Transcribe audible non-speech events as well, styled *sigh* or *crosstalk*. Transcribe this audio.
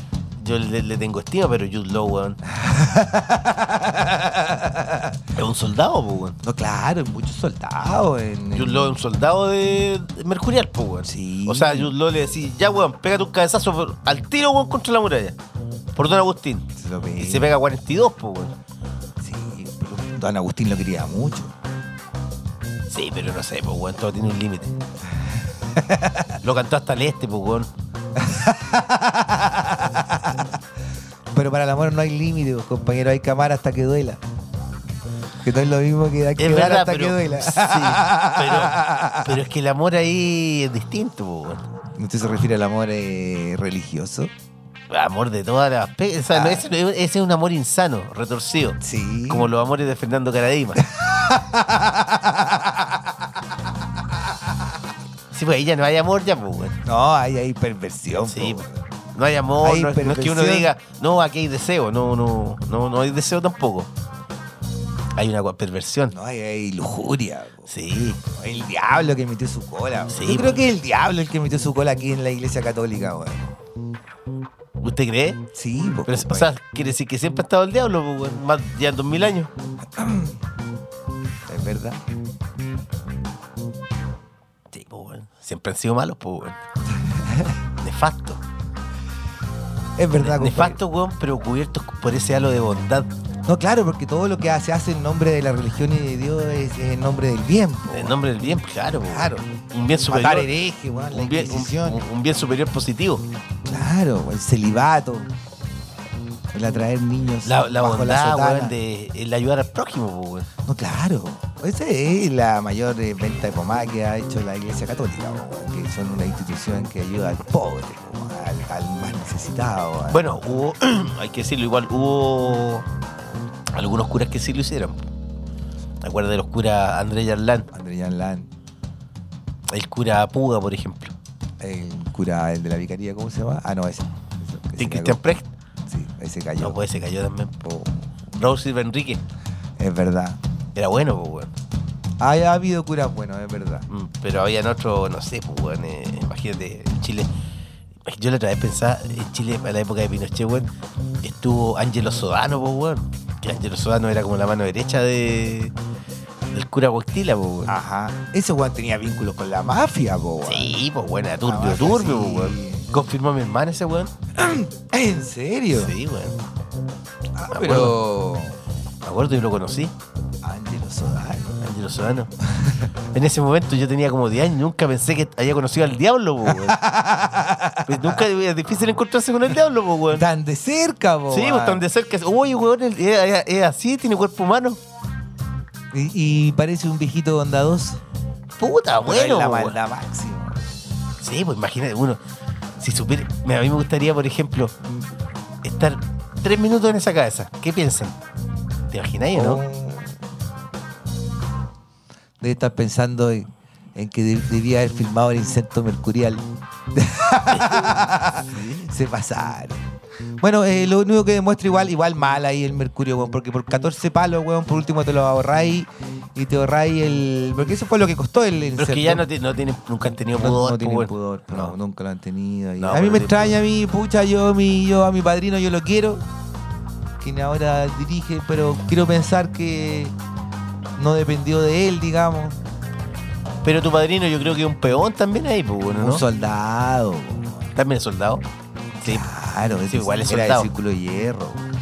yo le, le tengo estima, pero Jude Law, weón. Es un soldado, pues, weón. No, claro, hay muchos soldados. En, en- Jude Law es un soldado de de Mercurial, pues, weón. Sí. O sea, Jude Law le decís, ya, weón, pégate un cabezazo por- al tiro, weón, contra la muralla. Por Don Agustín. Se lo Y pega. se pega 42, pues, weón. Sí, pero Don Agustín lo quería mucho. Sí, pero no sé, pues, weón, todo tiene un límite. Lo cantó hasta el este, pues, weón. Pero para el amor no hay límite, pues, compañero. Hay que amar hasta que duela. Que no es lo mismo que hay que Es llorar verdad, hasta pero, que duela. sí, *laughs* pero, pero es que el amor ahí es distinto, pues, weón. ¿Usted se refiere al amor eh, religioso? Amor de todas las... pe- O sea, no, Ah. ese, no- ese es un amor insano, retorcido. Sí. Como los amores de Fernando Caradima. sí, pues ahí ya no hay amor, ya, pues, weón. No, hay, hay perversión. pues, Sí, po. No hay amor, Hay no, no es que uno perversión. diga, no, aquí hay deseo, no, no, no, no hay deseo tampoco. Hay una gua- perversión. No, hay, hay lujuria. po. Sí, El diablo que metió su cola. po. Sí, pues. Yo creo po. que es el diablo el que metió su cola aquí en la iglesia católica, weón. ¿usted cree? Sí, pues, po, Pero, o compañero. sea, quiere decir que siempre ha estado el diablo, pues, weón, más ya en 2000 años. es verdad. Sí, pues, weón. siempre han sido malos, pues, *laughs* weón. Nefasto. Es verdad, compañero. Nefasto, weón, pero cubiertos por ese halo de bondad. No, claro, porque todo lo que se hace en nombre de la religión y de Dios es, es en nombre del bien. po. En nombre del bien, claro, pues, Claro. Un bien superior. Matar hereje, weón, la un, bien, un- Inquisición. un- un bien superior positivo. Claro, el celibato. El atraer niños. La, la bajo bondad, sotana. weón, de el ayudar al prójimo, pues, weón. No, claro. Esa es la mayor eh, venta de pomada que ha hecho la Iglesia Católica, weón, que son una institución que ayuda al pobre, weón, al, al más necesitado. weón. Bueno, hubo, *clears throat* hay que decirlo igual, hubo algunos curas que sí lo hicieron. ¿Te acuerdas de los curas André Yarlán? André Jan Lan, El cura Puga, por ejemplo. el cura el de la vicaría, ¿cómo se llama? Ah, no, ese. Ese- ese Tim Christian cagó. Precht. Sí, ese cayó. No, pues se cayó también. Oh, Raúl Silva Enrique. es verdad. Era bueno, pues, weón. Ah, ya ha habido curas buenos, es verdad. Mm, Pero había otro, no sé, pues, weón. eh, imagínate, en Chile. Yo la otra vez pensaba, en Chile, para la época de Pinochet, weón, estuvo Ángelo Sodano, pues, weón. Que Ángelo Sodano era como la mano derecha de, del cura Huactila, pues, weón. Ajá. Ese weón tenía vínculos con la mafia, po, weón. Sí, pues bueno, era Ah, turbio, baja, turbio, sí. pues, weón. Confirmó a mi hermana ese weón. ¿En serio? Sí, weón. Ah, Me pero. ah, Me acuerdo, yo lo conocí, Ángelo Sodano. Ángelo Sodano. en ese momento yo tenía como 10 años, nunca pensé que había conocido al diablo, pues, *laughs* weón. Pues nunca es difícil encontrarse con el diablo, pues, weón. Tan de cerca, po. Sí, pues weón. tan de cerca. Uy, weón, es, es- es así, tiene cuerpo humano. Y, y parece un viejito bondadoso. Puta, Pero es bueno. La weón. maldad máxima. Sí, pues imagínate uno. Si supiera. mira, A mí me gustaría, por ejemplo, estar tres minutos en esa cabeza. ¿Qué piensan? ¿Te imagináis, o no? Oh, Debe estar pensando en, en que deb- debía haber filmado el *laughs* insecto mercurial. Se pasaron. Bueno, eh, lo único que demuestra igual, igual mal ahí el mercurio, weón, porque por 14 palos, weón, por último te lo ahorráis y te ahorráis el. Porque eso fue lo que costó el Pero insecto. es que ya no, ti- no tienen, nunca han tenido No- pudor. no tienen pues, pudor, weón. no, nunca lo han tenido. y- No, a mí pero me sí, extraña, a mí, pucha, yo, mi, yo a mi padrino yo lo quiero, quien ahora dirige, pero quiero pensar que no dependió de él, digamos. Pero tu padrino yo creo que es un peón también ahí, pues bueno, Un ¿no? soldado. También es soldado. Sí. Claro, ese igual es era soldado. el círculo de hierro.